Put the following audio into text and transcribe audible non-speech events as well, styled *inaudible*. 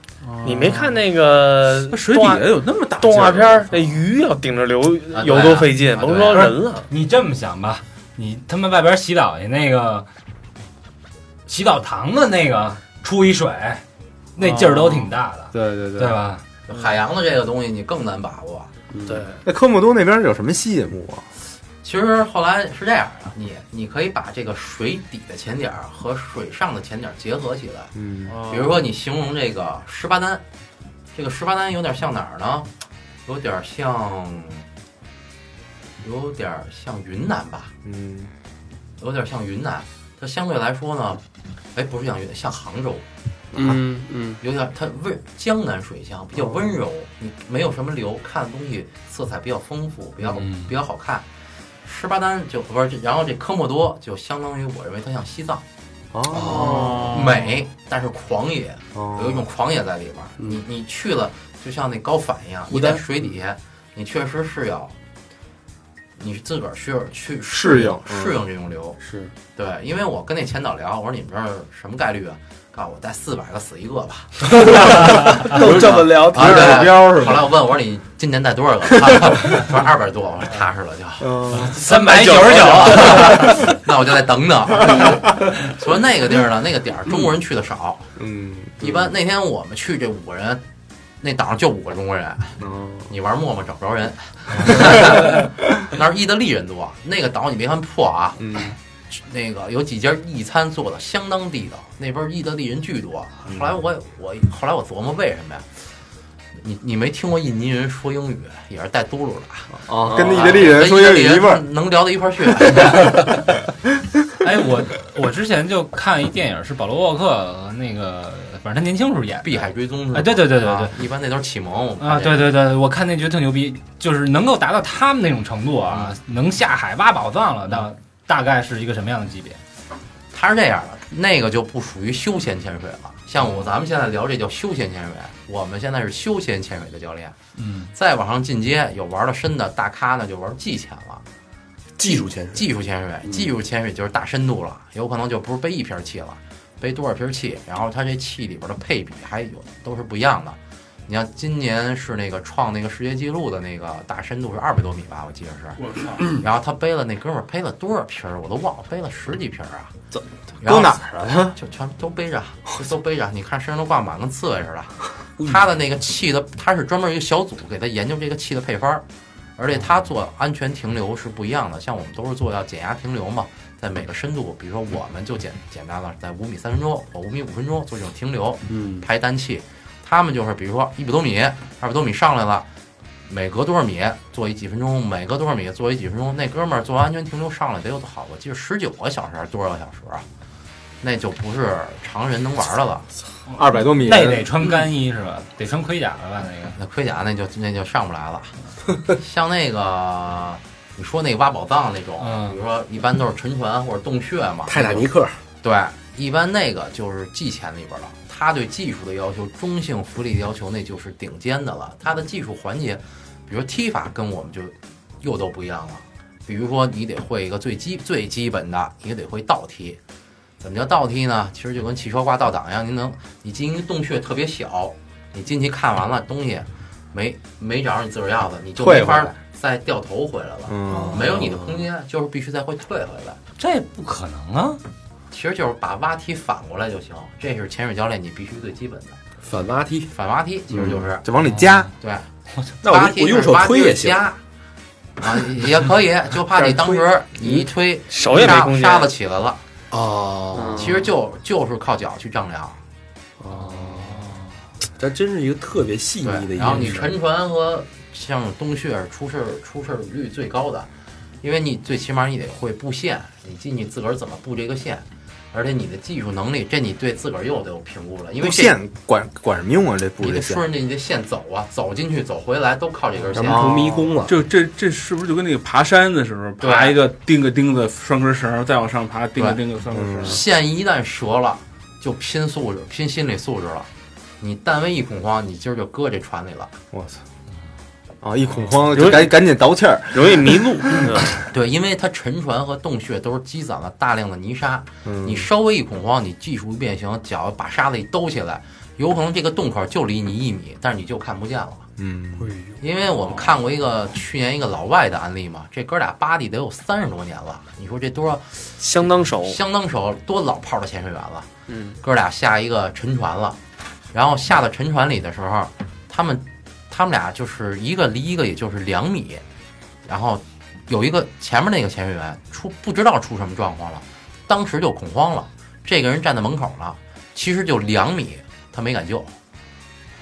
你没看那个那水底动画下有那么大动画劲片儿儿，那鱼要顶着流游多费劲，啊对啊甭说人了。你这么想吧，你他妈外边洗澡去那个洗澡堂子那个出一水，那劲儿都挺大的，哦对对对。吧？海洋的这个东西你更难把握。对，嗯那科莫多那边有什么吸引物啊？其实后来是这样的，你你可以把这个水底的潜点儿和水上的潜点儿结合起来。嗯，哦比如说你形容这个十八单，这个十八单有点像哪儿呢？有点像，有点像云南吧？嗯，有点像云南。它相对来说呢，哎，不是像云南，像杭州。嗯嗯，有点它温江南水乡比较温柔，你没有什么流，看的东西色彩比较丰富，比较、嗯比较好看。十八单就不是，然后这科莫多就相当于我认为它像西藏，哦，美但是狂野，有一种哦，狂野在里边儿。嗯你你去了，就像那高反一样，你丹在水底下，你确实是要，你是自个儿需要去适应嗯适应这种流。是，对，因为我跟那前导聊，我说你们这儿什么概率啊？告诉我带四百个死一个吧。都这么聊天啊，儿，对。标是后来吧？我问我说你今年带多 *laughs* 少个？他说二百多，我说踏实了就，嗯，三百九 *laughs* 十九， *laughs* 那我就再等等。所以那个地儿呢，那个点儿中国人去的少，嗯，一般那天我们去这五个人，那岛上就五个中国人，嗯，你玩陌陌找不 *laughs* 着人。那儿意大利人多，那个岛你别看破啊，嗯，那个有几家意餐做的相当地道，那边意大利人巨多。后来我我后来我琢磨为什么呀？你你没听过印尼人说英语，也是带 *laughs* 嘟噜的。啊哦，跟那意大利人说啊跟意英大利语一人味儿，能聊到一块儿去。 *laughs* 哎，我我之前就看一电影，是保罗沃克和那个，反正他年轻时候演的《碧海追踪是吧？哎对对对对对啊，一般那都是启蒙。我们啊，看这对对对，我看那觉得特牛逼，就是能够达到他们那种程度啊，能下海挖宝藏了，大大概是一个什么样的级别？它是这样的，那个就不属于休闲潜水了。像我咱们现在聊这叫休闲潜水，我们现在是休闲潜水的教练。嗯，再往上进阶，有玩的深的大咖呢，就玩技潜了。技术潜水，技术潜水，技术潜水就是大深度了，有可能就不是背一瓶气了，背多少瓶气，然后它这气里边的配比还有都是不一样的。你像今年是那个创那个世界纪录的那个大深度是二百多米吧，我记得是。我操！嗯然后他背了那哥们儿背了多少瓶儿，我都忘了，背了十几瓶儿啊。怎然搁后哪儿啊？就全都背着，都背着。你看身上都挂满跟刺猬似的。嗯他的那个气的，他是专门有一个小组给他研究这个气的配方儿，而且他做安全停留是不一样的。像我们都是做要减压停留嘛，在每个深度，比如说我们就简简单了，在五米三分钟或五米五分钟做这种停留，嗯，排单气。他们就是比如说一百多米、二百多米上来了，每隔多少米做一几分钟，每隔多少米做一几分钟。那哥们儿做完安全停留上来得有好，我记得十九个小时还是多少个小时啊？那就不是常人能玩的了。二百多米，那得穿干衣是吧？得穿盔甲了吧？那个那盔甲那就那就上不来了。 *laughs* 像那个你说那挖宝藏那种，嗯比如说一般都是沉船或者洞穴嘛，泰坦尼克，对，一般那个就是技潜里边了，他对技术的要求、中性浮力的要求，那就是顶尖的了。他的技术环节，比如踢法跟我们就又都不一样了。比如说，你得会一个最基最基本的，你得会倒踢。怎么叫倒踢呢？其实就跟汽车挂倒档一样，您能你进一个洞穴特别小，你进去看完了东西没没找着你自个儿要的，你就退没回法来再掉头回来了，嗯，没有你的空间，就是必须再会退回来。这不可能啊！其实就是把蛙踢反过来就行，这是潜水教练你必须最基本的反蛙踢，反蛙踢，其实就是、嗯就往里加，对。嗯那蛙我踢我用是手蛙推踢也是行夹。啊，也可以，就怕你当时你一推，手也没沙空间沙子起来了。嗯哦，其实就就是靠脚去丈量，这真是一个特别细腻的对。一然后件你事沉儿。船和像东旭是出事出事率最高的，因为你最起码你得会布线，你进去自个儿怎么布这个线，而且你的技术能力，这你对自个儿又得有评估了，因为这线管管什么用啊？这布你这得线，顺着你的线走啊，走进去走回来都靠这根线咱。们哦成迷宫了，就这这是不是就跟那个爬山的时候，对爬一个钉个钉子，拴根绳儿，再往上爬钉个钉子，拴根绳儿？线一旦折了，就拼素质，拼心理素质了。你但凡一恐慌，你今儿就搁这船里了。我操！啊，一恐慌就赶赶紧倒气儿，容易迷路，对吧对，因为它沉船和洞穴都是积攒了大量的泥沙，嗯你稍微一恐慌，你技术一变形，脚把沙子一兜起来，有可能这个洞口就离你一米，但是你就看不见了。嗯，因为我们看过一个去年一个老外的案例嘛，这哥俩巴蒂得有三十多年了，你说这多少相当熟。相当熟，多老炮儿的潜水员了。嗯，哥俩下一个沉船了，然后下到沉船里的时候，他们他们俩就是一个离一个也就是两米，然后有一个前面那个潜水员出不知道出什么状况了，当时就恐慌了，这个人站在门口了，其实就两米，他没敢救。